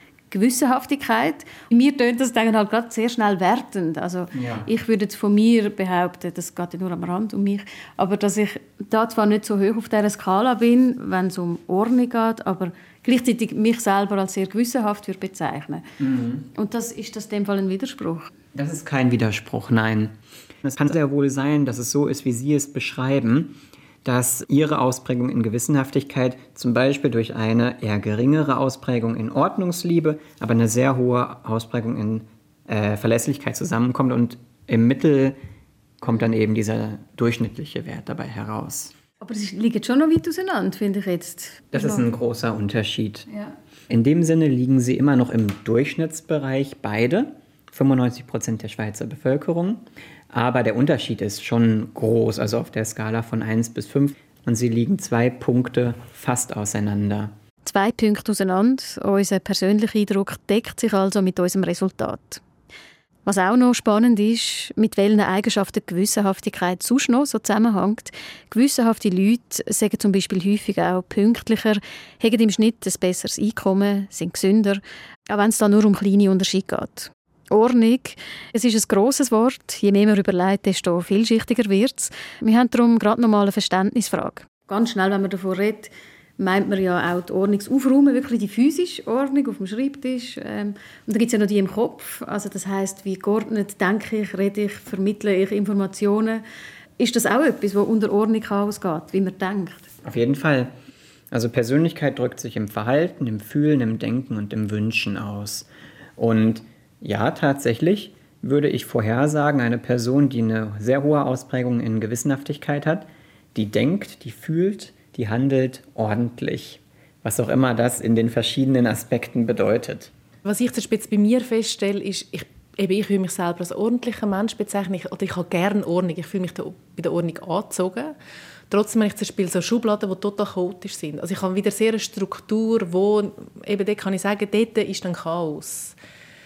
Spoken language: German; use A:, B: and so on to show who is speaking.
A: Gewissenhaftigkeit. Mir tönt das dann halt gerade sehr schnell wertend. Also ja. ich würde jetzt von mir behaupten, das geht ja nur am Rand um mich, aber dass ich da zwar nicht so hoch auf dieser Skala bin, wenn es um Ordnung geht, aber gleichzeitig mich selber als sehr gewissenhaft würde bezeichnen. Mhm. Und das ist das in dem Fall ein Widerspruch?
B: Das ist kein Widerspruch, nein. Es kann sehr wohl sein, dass es so ist, wie Sie es beschreiben dass ihre Ausprägung in Gewissenhaftigkeit zum Beispiel durch eine eher geringere Ausprägung in Ordnungsliebe, aber eine sehr hohe Ausprägung in äh, Verlässlichkeit zusammenkommt und im Mittel kommt dann eben dieser durchschnittliche Wert dabei heraus.
A: Aber sie liegen schon noch weit auseinander, finde ich jetzt.
B: Das ist ein großer Unterschied. Ja. In dem Sinne liegen sie immer noch im Durchschnittsbereich beide, 95 Prozent der Schweizer Bevölkerung. Aber der Unterschied ist schon groß, also auf der Skala von 1 bis 5. Und sie liegen zwei Punkte fast auseinander.
A: Zwei Punkte auseinander. Unser persönlicher Eindruck deckt sich also mit unserem Resultat. Was auch noch spannend ist, mit welchen Eigenschaften Gewissenhaftigkeit sonst noch so zusammenhängt. Gewissenhafte Leute sagen zum Beispiel häufig auch pünktlicher, haben im Schnitt ein besseres Einkommen, sind gesünder, auch wenn es da nur um kleine Unterschiede geht. Ordnung. Es ist ein grosses Wort. Je mehr man überlegt, desto vielschichtiger wird es. Wir haben darum gerade noch mal eine Verständnisfrage. Ganz schnell, wenn man davon redet, meint man ja auch die Ordnungsaufräumen, wirklich die physische Ordnung auf dem Schreibtisch. Ähm, und dann gibt es ja noch die im Kopf. Also das heißt, wie geordnet denke ich, rede ich, vermittle ich Informationen. Ist das auch etwas, was unter Ordnung ausgeht, wie man denkt?
B: Auf jeden Fall. Also Persönlichkeit drückt sich im Verhalten, im Fühlen, im Denken und im Wünschen aus. Und ja, tatsächlich würde ich vorhersagen, eine Person, die eine sehr hohe Ausprägung in Gewissenhaftigkeit hat, die denkt, die fühlt, die handelt ordentlich. Was auch immer das in den verschiedenen Aspekten bedeutet.
C: Was ich zum Beispiel bei mir feststelle, ist, ich, eben, ich will mich selber als ordentlicher Mensch bezeichnen. oder ich habe gerne Ordnung. Ich fühle mich da, bei der Ordnung angezogen. Trotzdem habe ich zum Beispiel so Schubladen, die total chaotisch sind. Also ich habe wieder sehr eine Struktur, wo eben dort kann ich sagen, dort ist dann Chaos